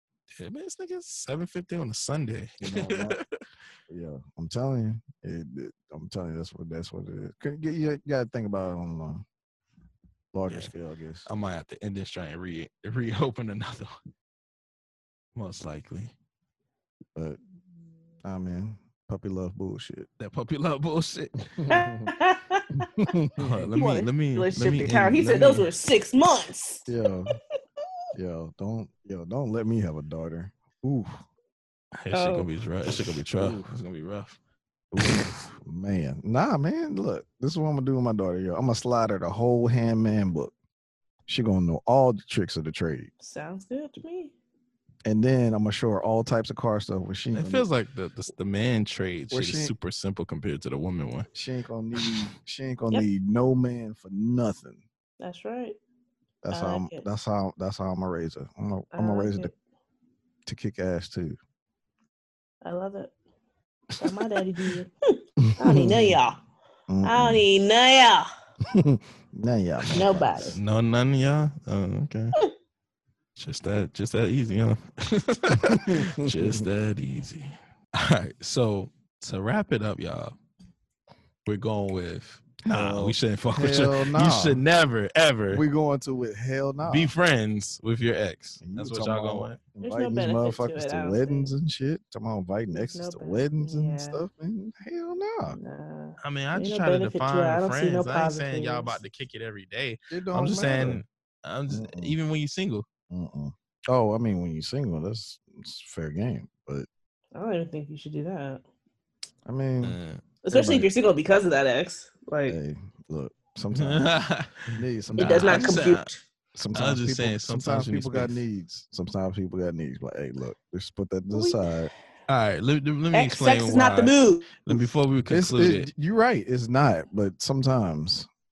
Yeah, man, this nigga's seven fifty on a Sunday. You know, and that- Yeah, I'm telling you. It, it- I'm telling you, that's what that's what it is. Could- You, you gotta think about it on a larger Yeah. Uh, scale, I guess. I might have to end this try and re reopen another one. Most likely. But I mean, puppy love bullshit. That puppy love bullshit. Hold on, You want let a me let me let relationship me to Tyra. end- He let said me- those were six months. yeah, yeah. Don't yo, don't let me have a daughter. Ooh, That shit Oh. gonna be rough. That shit gonna be tough. Ooh. It's gonna be rough. Ooh, man, nah, man. Look, this is what I'm gonna do with my daughter. Yo, I'm gonna slide her the whole hand man book. She gonna know all the tricks of the trade, Sounds good to me. and then I'm gonna show her all types of car stuff. Where she It ain't- feels like the the, the man trade Well, shit she- is super simple compared to the woman one. She ain't gonna need. She ain't gonna Yep. need no man for nothing. That's right. That's I how. like I'm, it. that's how. That's how I'm gonna raise her. I'm gonna, I I'm gonna like raise her to, it. to kick ass too. I love it. That's what my daddy did. I don't need none of y'all. I don't Mm-mm. need none of y'all. None of y'all. Nobody. motherfuckers. No, none of y'all. Oh, okay. just that, just that easy, huh? just that easy. All right. So to wrap it up, y'all, we're going with. Nah, Hell- we shouldn't fuck with you. Hell no. You should never, ever We going to it. Hell no. be friends with your ex. You That's what talking y'all about going with. There's Inviting no benefit these to it, motherfuckers I to, don't weddings think. and shit. Talking about inviting There's exes no to benefit, weddings yeah. and stuff. Man, hell no. Nah. I mean, I Ain't just no try to benefit to it. define I don't see friends. no I ain't saying y'all about positives. to kick it every day. It don't I'm just matter. saying, I'm just Mm-mm. even when you're single. Mm-mm. Oh, I mean, when you're single, that's it's fair game. But I don't even think you should do that. I mean, Uh, Especially Everybody- if you're single because of that ex. Like, hey, look. Sometimes Uh, I'm it needs. Sometimes, does Nah, uh, not I'm saying- compute. sometimes just people, saying, sometimes sometimes, you need people got space. needs. Sometimes people got needs. Like, hey, look, let's put that to the We- side. All right, let, let me Ex explain sex is why. not the move. Let- Before we It's, conclude it, it, you're right. It's not. But sometimes,